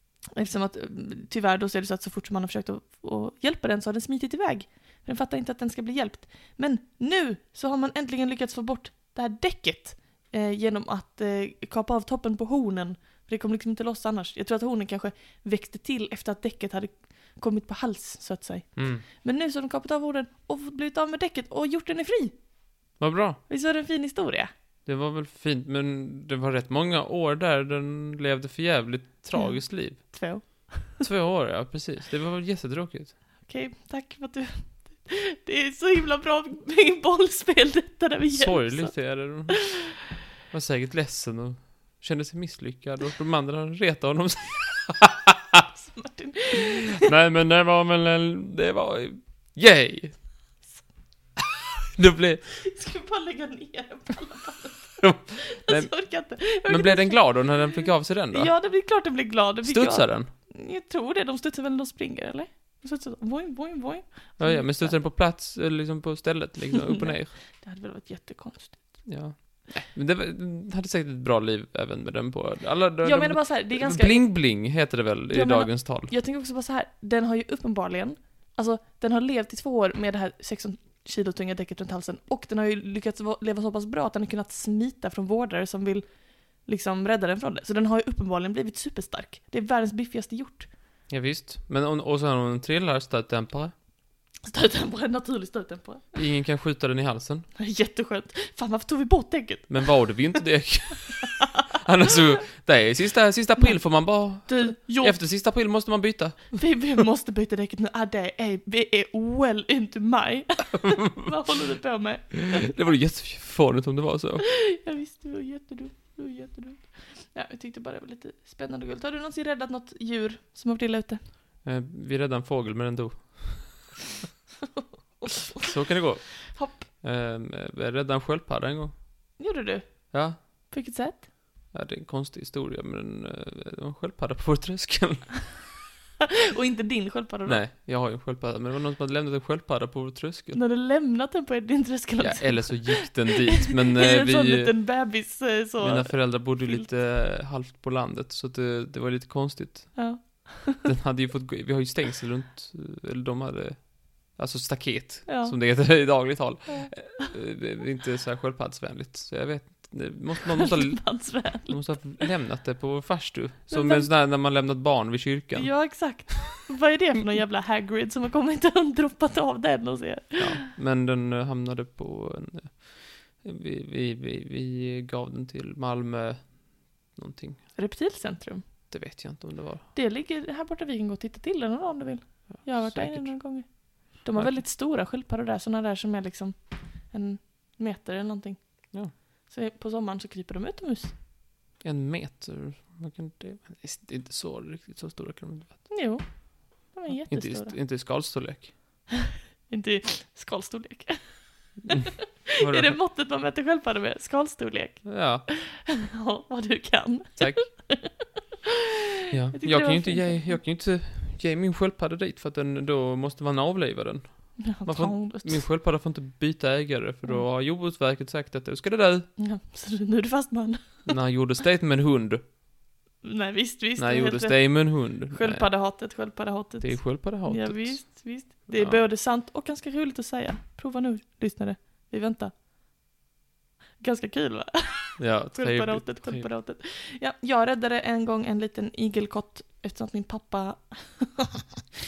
eftersom att eh, tyvärr då så är det så att så fort som man har försökt att, att hjälpa den så har den smitit iväg. För den fattar inte att den ska bli hjälpt. Men nu så har man äntligen lyckats få bort det här däcket eh, genom att eh, kapa av toppen på hornen. För det kom liksom inte loss annars. Jag tror att hornen kanske växte till efter att däcket hade kommit på hals så att säga. Mm. Men nu så har de kapat av orden och fått blivit av med däcket och gjort den är fri. Vad bra. Visst var det en fin historia? Det var väl fint, men det var rätt många år där den levde för jävligt tragiskt liv. Två. Två år, ja precis. Det var väl jättetråkigt. Okej, tack för att du... Det är så himla bra med bollspel detta där vi hjälps. Sorgligt är det. De var säkert ledsen och kände sig misslyckad och de andra retade honom. åt, Alltså, Martin. Nej men det var väl en... Det var... Yay! Det blev... Ska vi bara lägga ner den på alla Ja, band? men- Jag orkar inte. Jag orkar Men blev inte. den glad då när den fick av sig den då? Ja, det blir klart den blir glad. Det fick Studsade den? Jag, jag tror det. De studsar väl när de springer, eller? De studsar boing, boing, boing. Ja, ja, men studsade den på plats, eller liksom på stället, liksom upp och ner? Det hade väl varit jättekonstigt. Ja. Nej, Men det var, den hade säkert ett bra liv även med den på. Alla, de, Jag menar bara så här, det är ganska... Bling bling heter det väl i Jag menar- dagens tal? Jag tänker också bara så här, den har ju uppenbarligen, alltså den har levt i två år med det här 16 kilo tunga däcket runt halsen och den har ju lyckats va- leva så pass bra att den har kunnat smita från vårdare som vill liksom rädda den från det. Så den har ju uppenbarligen blivit superstark. Det är världens biffigaste hjort. Ja, visst. Men om, och sen om den trillar, stötdämpare. Stöten på en naturlig stöten på en. Ingen kan skjuta den i halsen. Jätteskönt. Fan varför tog vi bort däcket? Men var det vinterdäck? Annars så, det är sista, sista april får man bara... Du, jag, Efter sista april måste man byta. vi, vi måste byta däcket nu. Ah, det är, vi är well into maj. Vad håller du på med? Det vore jättefånigt om det var så. Jag visste, det var jättedumt. Det var jättedumt. Ja, jag tyckte bara det var lite spännande och gulligt. Har du någonsin räddat något djur som har varit illa ute? Eh, Vi räddade en fågel, men den dog. Så kan det gå. Hopp. Eh, Jag räddade en sköldpadda en gång. Gjorde du? Ja. På vilket sätt? ja, det är en konstig historia, men eh, det var en sköldpadda på vår tröskel. Och inte din sköldpadda då? Nej, jag har ju en sköldpadda, men det var någon som hade lämnat en sköldpadda på vår tröskel. När du lämnat den på din tröskel Ja, också. eller så gick den dit, men I eh, en sån vi... liten bebis eh, så. Mina föräldrar bodde ju Filt. lite Mm. eh, halvt på landet, så att det, det var lite konstigt. Ja. Den hade ju fått gå, vi har ju stängsel runt, eh, eller de hade, alltså staket, Ja. som det heter i dagligt tal. Ja. Eh, Det är inte så här sköldpaddsvänligt, så jag vet inte. det måste, någon måste ha, Sköldpaddsvän. de måste ha lämnat det på vår farstu. Men Som en vem- sån där när man lämnat barn vid kyrkan. Ja, exakt. Vad är det för någon jävla Hagrid som har kommit och droppat av den och ser? Ja, men den eh, hamnade på en, eh, vi, vi, vi, vi gav den till Malmö, någonting. Reptilcentrum. Det vet jag inte om det var. Det ligger här borta, vi kan gå och titta till den någon dag om du vill. Jag har varit där säkert. inne några gånger. De har Ja. väldigt stora sköldpaddor där, sådana där som är liksom en meter eller någonting. Ja. Så på sommaren så kryper de utomhus. En meter? Vad kan det Det är inte så riktigt så stora kan de inte Jo, de vara. är Inte, jättestora. i- inte i skalstorlek. Inte i skalstorlek. Var Är det måttet man mäter sköldpaddor med? Skalstorlek? Ja, Ja, vad du kan. tack. Ja. tyckte Jag, det kan var ju inte fint. ge, jag kan ju inte ge min sköldpadda dit för att den, då måste man avliva den. Man får- Trångt. Min sköldpadda får inte byta ägare för då Mm. har Jordbruksverket sagt att du ska det dö. Ja, så nu är du fast man. När han gjorde state med en hund. Nej, visst, visst. När det han är gjorde helt state med en hund. Nej, Sköldpaddehatet, sköldpaddehatet. det är sköldpaddehatet. Ja, visst, visst. Det är Ja. både sant och ganska roligt att säga. Prova nu, lyssnare. Vi väntar. Ganska kul va? Ja, trevligt. Sköldpaddehatet, sköldpaddehatet. Ja, jag räddade en gång en liten igelkott eftersom att min pappa